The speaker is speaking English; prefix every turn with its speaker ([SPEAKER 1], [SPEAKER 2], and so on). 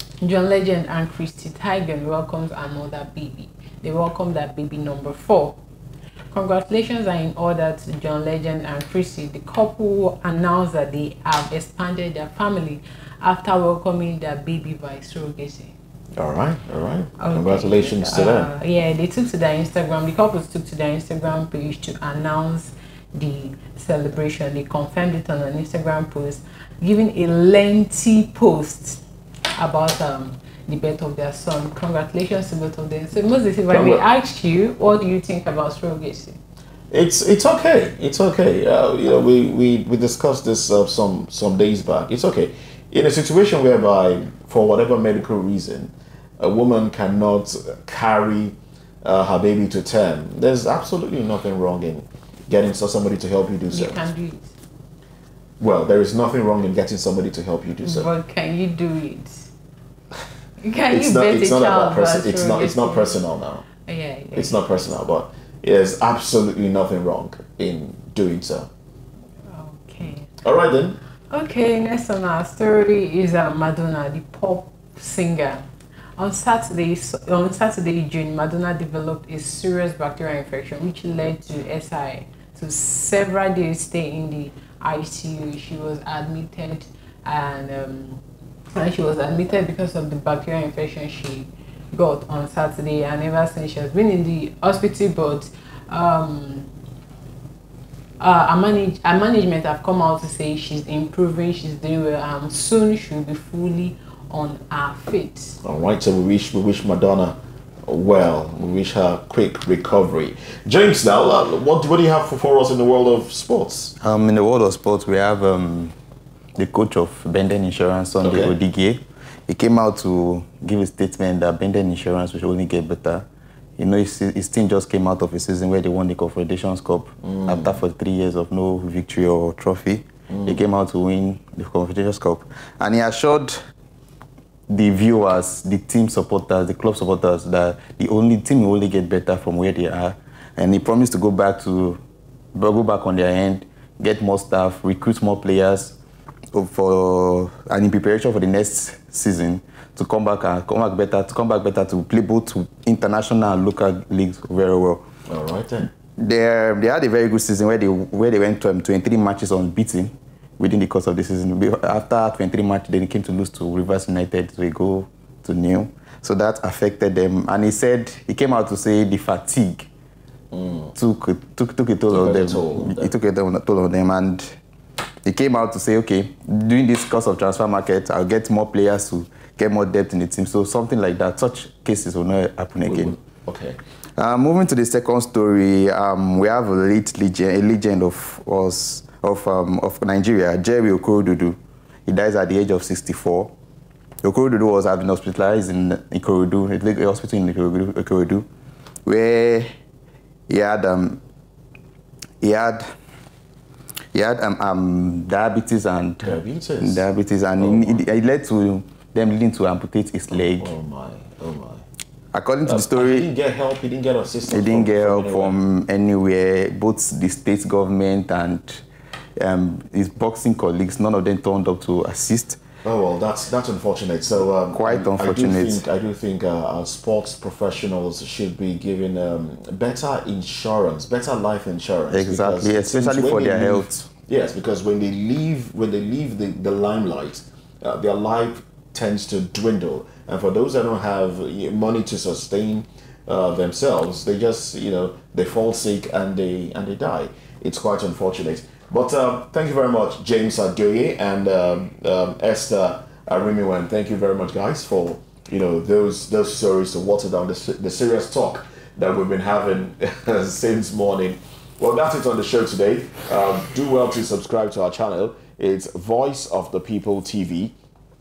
[SPEAKER 1] John Legend and Chrissy Teigen welcomes another baby. They welcome that baby number four. Congratulations are in order to John Legend and Chrissy. The couple announced that they have expanded their family after welcoming their baby by surrogacy.
[SPEAKER 2] All right, all right. Okay. Congratulations to them.
[SPEAKER 1] Uh, yeah, they took to their Instagram. The couples took to their Instagram page to announce the celebration. They confirmed it on an Instagram post, giving a lengthy post about um, the birth of their son. Congratulations to both of them. So, Moses, if I may ask you, what do you think about surrogacy?
[SPEAKER 2] It's it's okay. It's okay. Uh, you know, we, we, we discussed this uh, some some days back. It's okay. In a situation whereby, for whatever medical reason, a woman cannot carry uh, her baby to term, there's absolutely nothing wrong in getting somebody to help you do so.
[SPEAKER 1] You can do it.
[SPEAKER 2] Well, there is nothing wrong in getting somebody to help you do so.
[SPEAKER 1] But can you do it? Can
[SPEAKER 2] it's
[SPEAKER 1] you
[SPEAKER 2] not,
[SPEAKER 1] it's
[SPEAKER 2] not
[SPEAKER 1] about
[SPEAKER 2] perso- it's not it's not personal now.
[SPEAKER 1] Yeah, yeah,
[SPEAKER 2] It's not personal, but there's absolutely nothing wrong in doing so.
[SPEAKER 1] Okay.
[SPEAKER 2] All right then.
[SPEAKER 1] Okay, next on our story is uh, Madonna, the pop singer. On Saturday, on Saturday June, Madonna developed a serious bacterial infection which led to SI. So several days stay in the ICU. She was admitted and, um, and she was admitted because of the bacterial infection she got on Saturday and ever since she has been in the hospital but um, uh, our, manage, our management have come out to say she's improving, she's doing well and soon she'll be fully on our feet.
[SPEAKER 2] All right, so we wish we wish Madonna well. We wish her quick recovery. James, now uh, what what do you have for, for us in the world of sports?
[SPEAKER 3] Um, in the world of sports, we have um, the coach of Bendel Insurance, Sunday okay. Odigie. He came out to give a statement that Bendel Insurance will only get better. You know, his, his, team just came out of a season where they won the Confederations Cup mm. after for three years of no victory or trophy. Mm. They came out to win the Confederations Cup, and he assured the viewers, the team supporters, the club supporters that the only team will only get better from where they are. And he promised to go back to go back on their end, get more staff, recruit more players for and in preparation for the next season to come back and come back better to come back better to play both international and local leagues very well.
[SPEAKER 2] All right then.
[SPEAKER 3] They, they had a very good season where they where they went to um, 23 matches unbeaten within the course of the season. After 23 matches, they came to lose to Rivers United, so they go to New. So that affected them. And he said, he came out to say the fatigue mm. took, took, took a toll on them. He took a toll on them. And he came out to say, okay, during this course of transfer market, I'll get more players to get more depth in the team. So something like that, such cases will not happen again.
[SPEAKER 2] Okay.
[SPEAKER 3] Uh, moving to the second story, um, we have a late legend, a legend of us of, um, of Nigeria, Jerry Okorodudu. He dies at the age of 64. Okorodudu was having hospitalized in Ikorodu, a hospital in Ikorodu, where he had um, he had he had um, um, diabetes and
[SPEAKER 2] diabetes,
[SPEAKER 3] diabetes and oh it, it, led to them needing to amputate his leg.
[SPEAKER 2] Oh my, oh my.
[SPEAKER 3] According to the story,
[SPEAKER 2] he didn't get help. He didn't get assistance.
[SPEAKER 3] He didn't get help from anywhere. Both the state government and um, his boxing colleagues, none of them turned up to assist.
[SPEAKER 2] Oh well, that's that's unfortunate. So um,
[SPEAKER 3] quite unfortunate.
[SPEAKER 2] I do think, I do think uh, our sports professionals should be given um, better insurance, better life insurance.
[SPEAKER 3] Exactly, especially for their
[SPEAKER 2] leave,
[SPEAKER 3] health.
[SPEAKER 2] Yes, because when they leave when they leave the, the limelight, uh, their life tends to dwindle, and for those that don't have money to sustain uh, themselves, they just you know they fall sick and they and they die. It's quite unfortunate. But uh, thank you very much, James Adoye and um, um, Esther Arimiwen. Thank you very much, guys, for you know those those stories to water down the, the serious talk that we've been having since morning Well, that's it on the show today. Um, do well to subscribe to our channel. It's Voice of the People TV.